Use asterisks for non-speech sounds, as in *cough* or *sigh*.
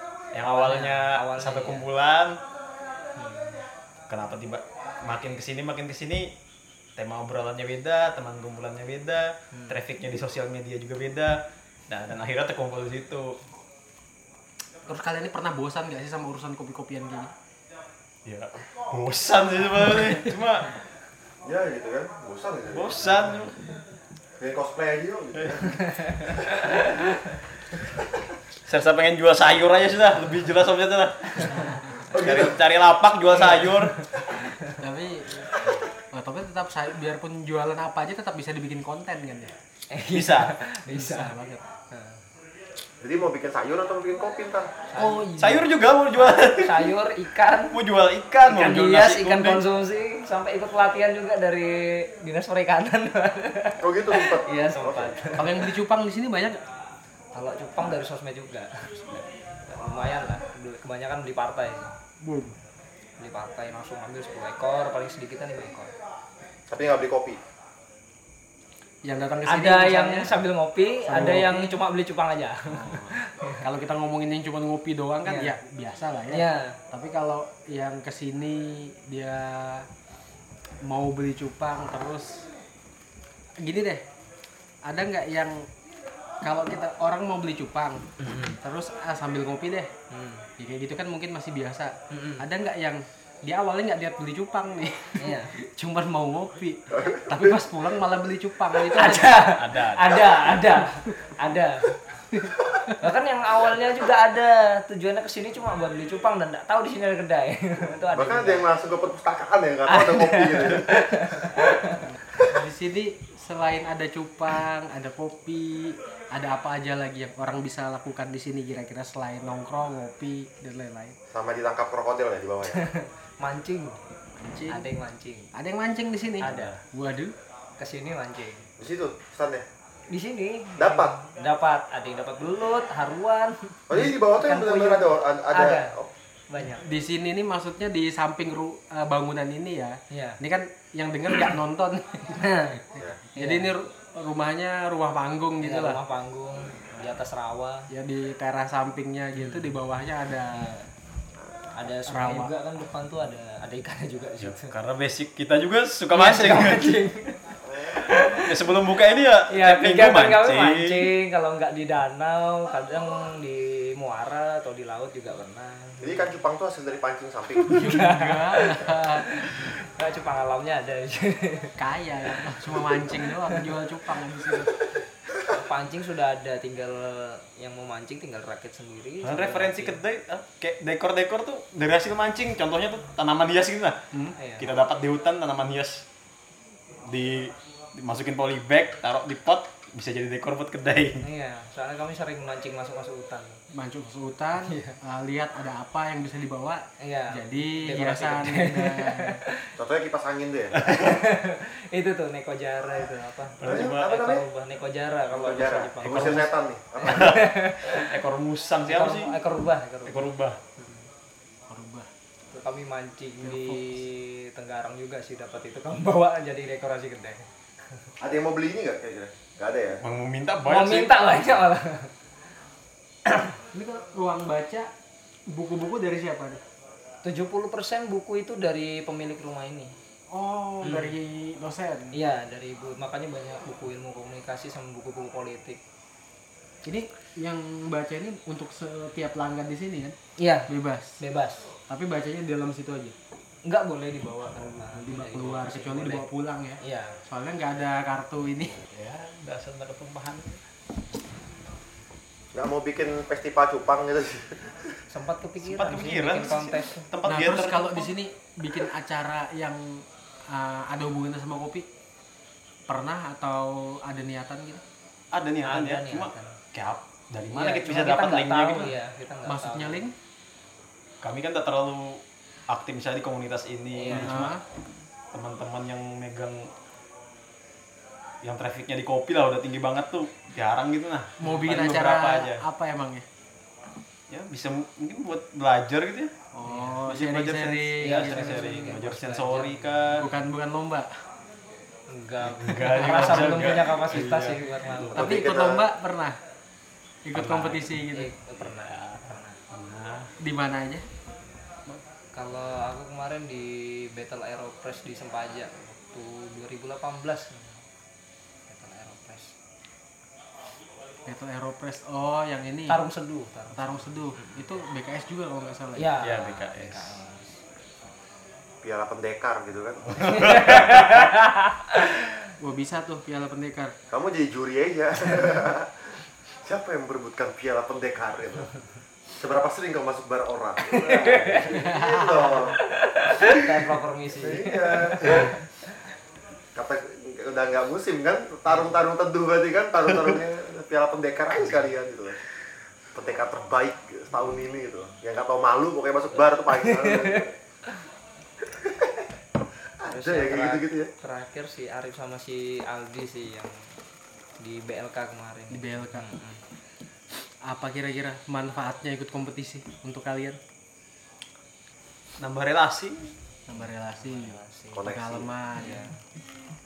Yang awalnya, awalnya sampai iya. kumpulan. Kenapa tiba makin kesini makin kesini tema obrolannya beda, teman kumpulannya beda, trafficnya di sosial media juga beda. Nah, dan akhirnya terkumpul di situ. Terus kalian ini pernah bosan gak sih sama urusan kopi-kopian *laughs* gini? Ya, bosan sih sebenarnya. Cuma ya gitu kan bosan gitu bosan. kayak cosplay aja yuk, gitu kan Serasa pengen jual sayur aja sudah, lebih jelas omsetnya lah. Cari, cari lapak jual sayur. tapi oh, tapi tetap saya biarpun jualan apa aja tetap bisa dibikin konten kan ya. Bisa. *laughs* bisa banget. jadi mau bikin sayur atau mau bikin kopi ntar Oh iya. Sayur juga mau jual. sayur ikan mau jual ikan, ikan mau jual hias nasi ikan kuning. konsumsi sampai ikut pelatihan juga dari dinas perikanan oh gitu sempet *laughs* iya sempat Kalau yang beli cupang di sini banyak nggak? kalau cupang dari sosmed juga Ya, lumayan lah Beli- kebanyakan beli partai sih. beli partai langsung ambil 10 ekor paling sedikitnya 5 ekor tapi nggak beli kopi yang datang ke sini ada yang misalnya, sambil ngopi ada yang cuma beli cupang aja *laughs* kalau kita ngomongin yang cuma ngopi doang kan Iya. ya biasa lah ya. Iya. Tapi kalau yang ke sini dia mau beli cupang terus gini deh. Ada nggak yang kalau kita orang mau beli cupang terus ah, sambil ngopi deh *laughs* Hmm. Ya, kayak gitu kan mungkin masih biasa. Mm-mm. Ada nggak yang dia awalnya nggak lihat beli cupang nih, Iya. cuman mau ngopi. Tapi pas pulang malah beli cupang itu ada. Ada. Ada. ada ada ada bahkan kan yang awalnya juga ada tujuannya kesini cuma buat beli cupang dan nggak tahu di sini ada kedai *laughs* itu ada bahkan ada juga. yang langsung ke perpustakaan ya nggak tahu ada kopi gitu Di sini selain ada cupang, ada kopi, ada apa aja lagi yang orang bisa lakukan di sini kira-kira selain nongkrong, ngopi dan lain-lain. sama ditangkap krokodil ya di bawah ya mancing Mancing. ada yang mancing Ada yang mancing di sini? Ada. Waduh. kesini mancing di situ pesannya di sini Dapat? dapat ada yang dapat belut haruan oh jadi di bawah tuh yang Ikan benar-benar ada ada, ya? Ada. oh, banyak Di sini nih maksudnya di samping ru- eh, bangunan ini ya. Iya. Ini kan yang denger nggak nonton. Nah, *laughs* Jadi ini ru- rumahnya rumah panggung di gitu lah. rumah panggung di atas rawa ya di teras sampingnya gitu di bawahnya ada ada sungai Rawa. juga kan depan tuh ada ada ikannya juga di Ya, situ. karena basic kita juga suka mancing. Iya, mancing ya, sebelum buka ini ya, Iya, tiap minggu kegiatan kami mancing kalau nggak di danau kadang di muara atau di laut juga pernah jadi ikan cupang tuh hasil dari pancing *laughs* samping nggak cupang alamnya ada di sini. *laughs* kaya ya cuma mancing doang jual cupang di sini pancing sudah ada tinggal yang mau mancing tinggal rakit sendiri Karena referensi kedai ah, kayak dekor-dekor tuh dari hasil mancing. Contohnya tuh tanaman hias gitu lah. Iya. Kita dapat di hutan tanaman hias di dimasukin polybag, taruh di pot bisa jadi dekor buat kedai. *laughs* iya soalnya kami sering mancing masuk masuk hutan mancing ke hutan eh, lihat ada apa yang bisa dibawa Iya. jadi Dekorasi *laughs* hiasan gede. Nah, contohnya kipas angin ya? deh *laughs* itu tuh neko jara itu apa Pernah coba apa Ekor namanya rubah neko jara kalau bahasa penjara Jepang. ekor setan nih *laughs* apa ekor musang ekor, siapa sih? ekor rubah ekor rubah. Ekor rubah. berubah Itu kami mancing di Tenggarang juga sih dapat itu kami bawa jadi dekorasi gede ada yang mau beli ini nggak kira-kira nggak ada ya Mau minta mau banyak sih. minta banyak malah ini kan ruang baca buku-buku dari siapa nih 70% buku itu dari pemilik rumah ini oh dari dosen iya dari ibu makanya banyak buku ilmu komunikasi sama buku-buku politik ini yang baca ini untuk setiap pelanggan di sini kan iya bebas bebas tapi bacanya di dalam situ aja nggak boleh dibawa ke rumah dibawa keluar kecuali dibawa pulang ya iya soalnya nggak ada kartu ini Ya, dasar nggak ketumpahan. nggak mau bikin festival cupang gitu *laughs* sih sempat kepikiran Sempat sih kepikiran Iya, bikin kontes tempat Nah, gathering. terus kalau di sini bikin acara yang uh, ada hubungannya sama kopi pernah atau ada niatan gitu? ada niatan Ada ya cuma niatan. gap dari mana Iya, kita cuma bisa dapat nggak linknya tahu, gitu iya, kita nggak Maksudnya tahu. link? kami kan tak terlalu aktif misalnya di komunitas ini Iya. cuma teman-teman yang megang yang trafficnya di kopi lah udah tinggi banget tuh jarang gitu nah Mau bikin Paling acara beberapa aja apa emangnya? ya bisa m- mungkin buat belajar gitu ya Oh, Belajar- sharing belajar sharing. sens- ya sharing-sharing belajar sensori kan Bukan bukan lomba. enggak Enggak, juga merasa bisa belum enggak. punya kapasitas Iya. sih buat malu Tapi Lebih ikut kita- lomba pernah. Ikut kompetisi gitu. Eh, pernah pernah nah, Di mana aja? kalau aku kemarin di Battle Aeropress di Sempaja waktu 2018 Battle Aeropress Battle Aeropress. Oh, yang Hmm. ini. Tarung Seduh Tarung Tarung Seduh. Itu BKS juga kalau nggak salah. Ya, ya BKS Nah, piala pendekar gitu kan Wah, bisa tuh Piala Pendekar. kamu jadi juri aja *laughs* siapa yang merebutkan piala pendekar itu seberapa sering kamu masuk bar *laughs* orang gitu tanpa permisi. iya kata udah nggak musim kan tarung-tarung teduh berarti kan tarung-tarungnya piala pendekar aja sekalian gitu loh pendekar terbaik setahun ini gitu yang nggak tahu malu pokoknya masuk bar tuh paling malu. ada ya kayak gitu gitu ya Terakhir si Arif sama si Aldi sih yang di BLK kemarin. Di BLK. Apa kira-kira manfaatnya ikut kompetisi untuk kalian? nambah relasi Nambah relasi, Koneksi. pengalaman,